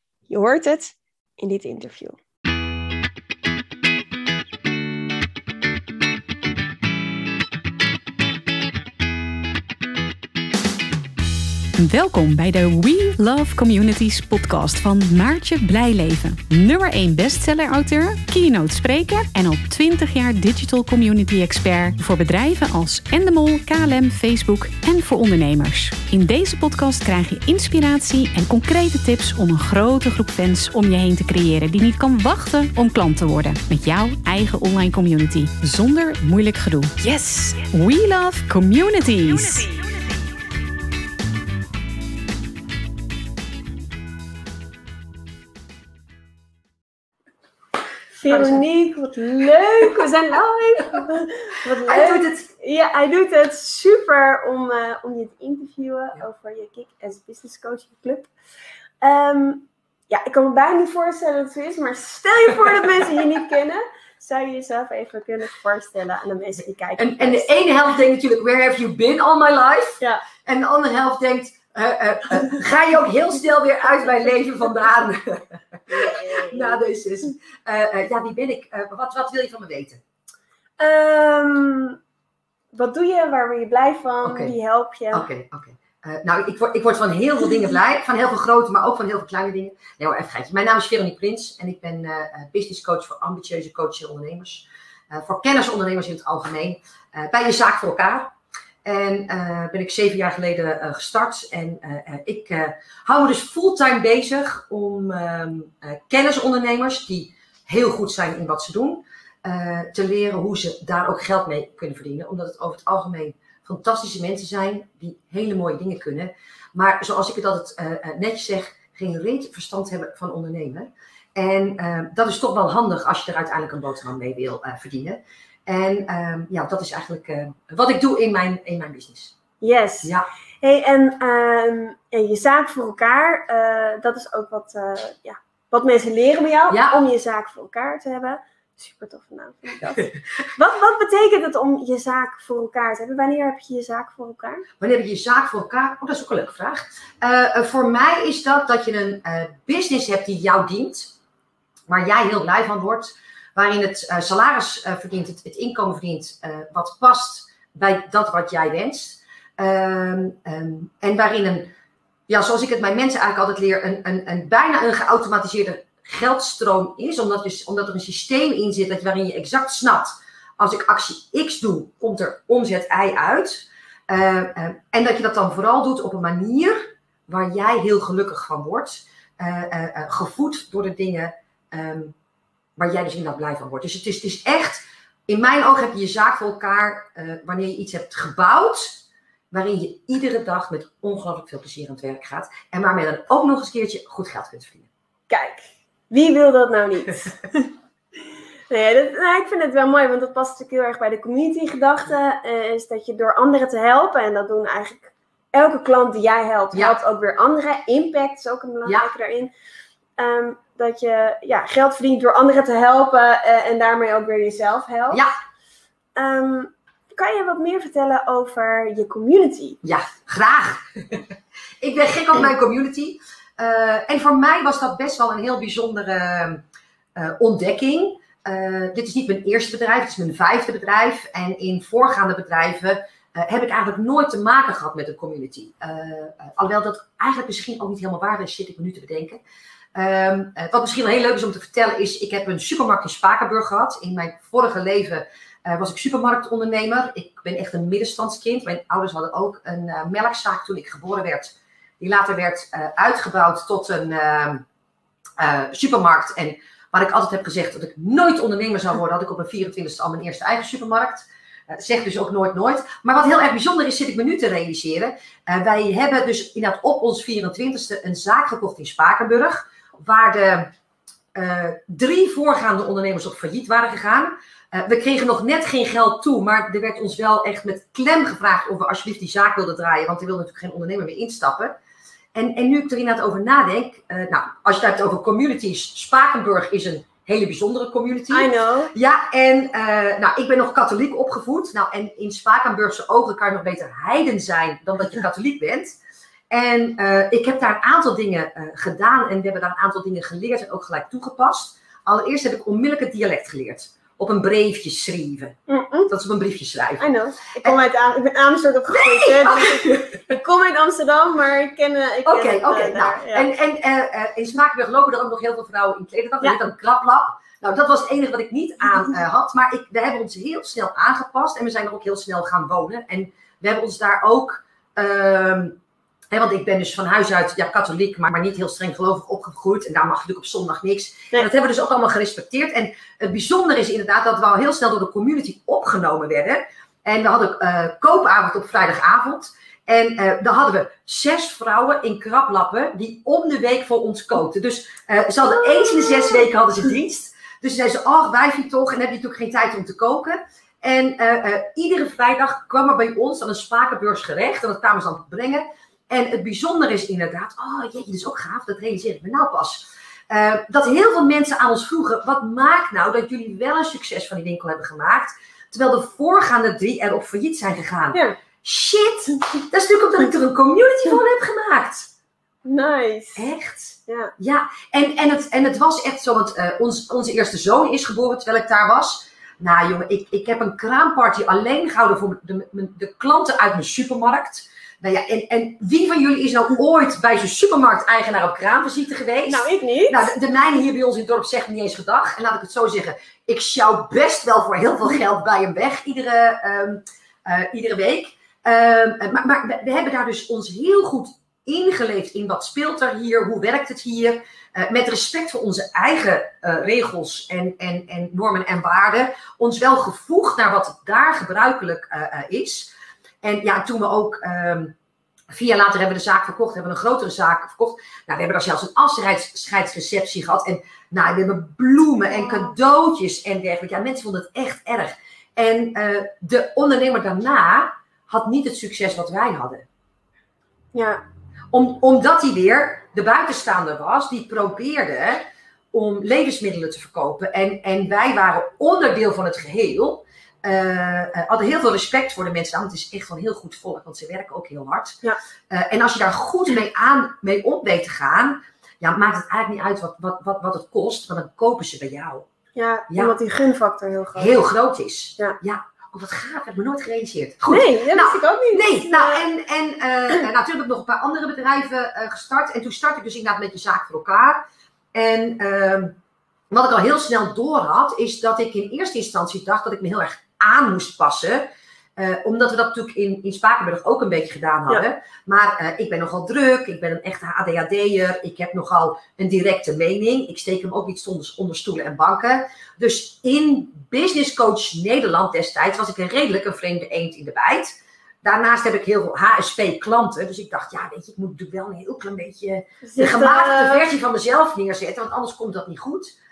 Je hoort het in dit interview. Welkom bij de We Love Communities podcast van Maartje Blijleven. Nummer 1 bestseller-auteur, keynote spreker en al 20 jaar digital community expert voor bedrijven als Endemol, KLM, Facebook en voor ondernemers. In deze podcast krijg je inspiratie en concrete tips om een grote groep fans om je heen te creëren die niet kan wachten om klant te worden met jouw eigen online community zonder moeilijk gedoe. Yes, we love communities. Veronique, wat leuk. We zijn live. Wat leuk. Hij doet het. Ja, hij doet het. Super om, uh, om je te interviewen over je Kick as Business Coaching Club. Um, ja, ik kan me bijna niet voorstellen dat het zo is, maar stel je voor dat mensen je niet kennen. Zou je jezelf even kunnen voorstellen aan de mensen die kijken? En, en de ene helft denkt natuurlijk, where have you been all my life? Ja. En de andere helft denkt, ga je ook heel snel weer uit mijn leven vandaan? Na deze sessie. ja, wie ben ik? wat, wat wil je van me weten? Um, wat doe je? Waar ben je blij van? Wie help je? Oké, oké. Uh, nou, ik word, ik word van heel veel dingen blij. Van heel veel grote, maar ook van heel veel kleine dingen. Nee hoor, even geitje. Mijn naam is Veronique Prins en ik ben uh, business coach voor ambitieuze coaches en ondernemers. Uh, voor kennisondernemers in het algemeen. bij je zaak voor elkaar. En ben ik zeven jaar geleden gestart. En ik hou me dus fulltime bezig om ehm, kennisondernemers die heel goed zijn in wat ze doen. te leren hoe ze daar ook geld mee kunnen verdienen. Omdat het over het algemeen fantastische mensen zijn die hele mooie dingen kunnen. Maar zoals ik het altijd netjes zeg, geen reet verstand hebben van ondernemen. En uh, dat is toch wel handig als je er uiteindelijk een boterham mee wil verdienen. En ehm, ja, dat is eigenlijk wat ik doe in mijn, in mijn business. Yes. Ja. Hey, en, en je zaak voor elkaar, dat is ook wat, ja, wat mensen leren bij jou, Ja. om je zaak voor elkaar te hebben. Super toffe naam vind ik dat. wat, wat betekent het om je zaak voor elkaar te hebben? Wanneer heb je je zaak voor elkaar? Wanneer heb je je zaak voor elkaar? Oh, dat is ook een leuke vraag. Uh, voor mij is dat dat je een business hebt die jou dient, waar jij heel blij van wordt, waarin het uh, salaris verdient, het, het, inkomen verdient, wat past bij dat wat jij wenst. Um, um, en waarin een, ja, zoals ik het mijn mensen eigenlijk altijd leer, een, een, een bijna een geautomatiseerde geldstroom is, omdat, omdat er een systeem in zit dat, waarin je exact snapt, als ik actie X doe, komt er omzet Y uit. Uh, en dat je dat dan vooral doet op een manier waar jij heel gelukkig van wordt. Gevoed door de dingen um, waar jij dus inderdaad blij van wordt. Dus het is, het is echt, in mijn ogen heb je je zaak voor elkaar wanneer je iets hebt gebouwd. Waarin je iedere dag met ongelooflijk veel plezier aan het werk gaat. En waarmee je dan ook nog eens een keertje goed geld kunt verdienen. Kijk, wie wil dat nou niet? nee, dat, nou, ik vind het wel mooi, want dat past natuurlijk heel erg bij de community gedachte. Uh, is dat je door anderen te helpen, en dat doen eigenlijk elke klant die jij helpt, Ja. helpt ook weer anderen. Impact is ook een belangrijke daarin. Ehm, dat je ja, geld verdient door anderen te helpen eh, en daarmee ook weer jezelf helpt. Ja. Ehm, kan je wat meer vertellen over je community? Ja, graag. ik ben gek op mijn community. Uh, en voor mij was dat best wel een heel bijzondere uh, ontdekking. Uh, dit is niet mijn eerste bedrijf, het is mijn vijfde bedrijf. En in voorgaande bedrijven heb ik eigenlijk nooit te maken gehad met een community. alhoewel dat eigenlijk misschien ook niet helemaal waar is, zit ik me nu te bedenken. Um, wat misschien heel leuk is om te vertellen is, ik heb een supermarkt in Spakenburg gehad. In mijn vorige leven was ik supermarktondernemer. Ik ben echt een middenstandskind. Mijn ouders hadden ook een melkzaak toen ik geboren werd. Die later werd uitgebouwd tot een uh, supermarkt. En waar ik altijd heb gezegd dat ik nooit ondernemer zou worden, had ik op mijn 24e al mijn eerste eigen supermarkt. zeg dus ook nooit, nooit. Maar wat heel erg bijzonder is, zit ik me nu te realiseren. wij hebben dus inderdaad op ons 24e een zaak gekocht in Spakenburg. Waar de drie voorgaande ondernemers op failliet waren gegaan. we kregen nog net geen geld toe, maar er werd ons wel echt met klem gevraagd of we alsjeblieft die zaak wilden draaien. Want er wilde natuurlijk geen ondernemer meer instappen. En, en nu ik er inderdaad over nadenk, uh, nou, als je het hebt over communities, Spakenburg is een hele bijzondere community. I know. Ja, en eh, nou, ik ben nog katholiek opgevoed. Nou, en in Spakenburgse ogen kan je nog beter heiden zijn dan dat je katholiek bent. En eh, ik heb daar een aantal dingen eh, gedaan en we hebben daar een aantal dingen geleerd en ook gelijk toegepast. Allereerst heb ik onmiddellijk het dialect geleerd. Op een briefje schrijven. Dat is op een briefje schrijven. I know. Ik, kom uit Am ik ben Amersfoort opgegroeid. hè, dus ik, ik kom uit Amsterdam, maar ik ken, eh, Oké, oké. nou, ja. En, en eh, in Smakenburg lopen er ook nog heel veel vrouwen in klederdag. Dat Ja. heet dan kraplap. Nou, dat was het enige wat ik niet aan had. Maar ik, we hebben ons heel snel aangepast. En we zijn er ook heel snel gaan wonen. En we hebben ons daar ook... ehm, want ik ben dus van huis uit ja, katholiek, maar, maar niet heel streng gelovig opgegroeid. En daar mag natuurlijk op zondag niks. Nee. En dat hebben we dus ook allemaal gerespecteerd. En het bijzondere is inderdaad dat we al heel snel door de community opgenomen werden. En we hadden eh, koopavond op vrijdagavond. En eh dan hadden we zes vrouwen in kraplappen die om de week voor ons kookten. Dus eh, ze hadden eens in de zes weken hadden ze dienst. Dus zeiden ze, oh wijfie toch, en heb je natuurlijk geen tijd om te koken. En iedere vrijdag kwam er bij ons dan een spakenbeurs gerecht. En dat kwamen ze dan brengen. En het bijzondere is inderdaad, oh jeetje, dat is ook gaaf, dat realiseer ik me nou pas. Eh, dat heel veel mensen aan ons vroegen, wat maakt nou dat jullie wel een succes van die winkel hebben gemaakt, terwijl de voorgaande drie erop failliet zijn gegaan? Ja. Shit, dat is natuurlijk omdat ik er een community van heb gemaakt. Nice. Echt? Ja. Ja, en, en, het, en het was echt zo, want eh, ons, onze eerste zoon is geboren terwijl ik daar was. Nou jongen, ik, ik heb een kraamparty alleen gehouden voor de, de, de klanten uit mijn supermarkt. Nou ja, en, en wie van jullie is nou ooit bij zo'n supermarkteigenaar op kraamvisite geweest? Nou, ik niet. Nou, de, de mijne hier bij ons in het dorp zegt niet eens gedag. En laat ik het zo zeggen, ik sjouw best wel voor heel veel geld bij hem weg iedere, ehm, eh, iedere week. Ehm, maar maar we, we hebben daar dus ons heel goed ingeleefd in wat speelt er hier, hoe werkt het hier. Eh, met respect voor onze eigen eh, regels en, en, en normen en waarden. Ons wel gevoegd naar wat daar gebruikelijk eh, eh, is. En ja, toen we ook ehm, vier jaar later hebben we de zaak verkocht, hebben we een grotere zaak verkocht. Nou, we hebben daar zelfs een afscheidsreceptie gehad. En nou, we hebben bloemen en cadeautjes en dergelijke. Ja, mensen vonden het echt erg. En eh, de ondernemer daarna had niet het succes wat wij hadden. Ja. Om, omdat hij weer de buitenstaander was, die probeerde om levensmiddelen te verkopen. En, en wij waren onderdeel van het geheel. Eh, eh, hadden heel veel respect voor de mensen. daar, Want het is echt wel heel goed volk, want ze werken ook heel hard. Ja. Eh, en als je daar goed mee, aan, mee om weet te gaan, ja, maakt het eigenlijk niet uit wat, wat, wat, wat het kost, want dan kopen ze bij jou. Ja, Ja. omdat die gunfactor heel groot Heel groot is. Ja. ja. Oh, wat gaaf, heb ik me nooit gerealiseerd. Goed. Nee, dat Nou, wist ik ook niet. Nee, nou en, en eh, nou, natuurlijk heb ik nog een paar andere bedrijven eh, gestart. En toen startte ik dus inderdaad met je zaak voor elkaar. En ehm, wat ik al heel snel door had, is dat ik in eerste instantie dacht dat ik me heel erg aan moest passen. Eh, omdat we dat natuurlijk in, in Spakenburg ook een beetje gedaan hadden. Maar eh, ik ben nogal druk, ik ben een echte ADHD'er, ik heb nogal een directe mening. Ik steek hem ook niet onder, onder stoelen en banken. Dus in Business Coach Nederland destijds was ik een redelijk een vreemde eend in de bijt. Daarnaast heb ik heel veel HSP-klanten. Dus ik dacht, ja, weet je, ik moet natuurlijk wel een heel klein beetje de gemaakte eh, versie van mezelf neerzetten, want anders komt dat niet goed.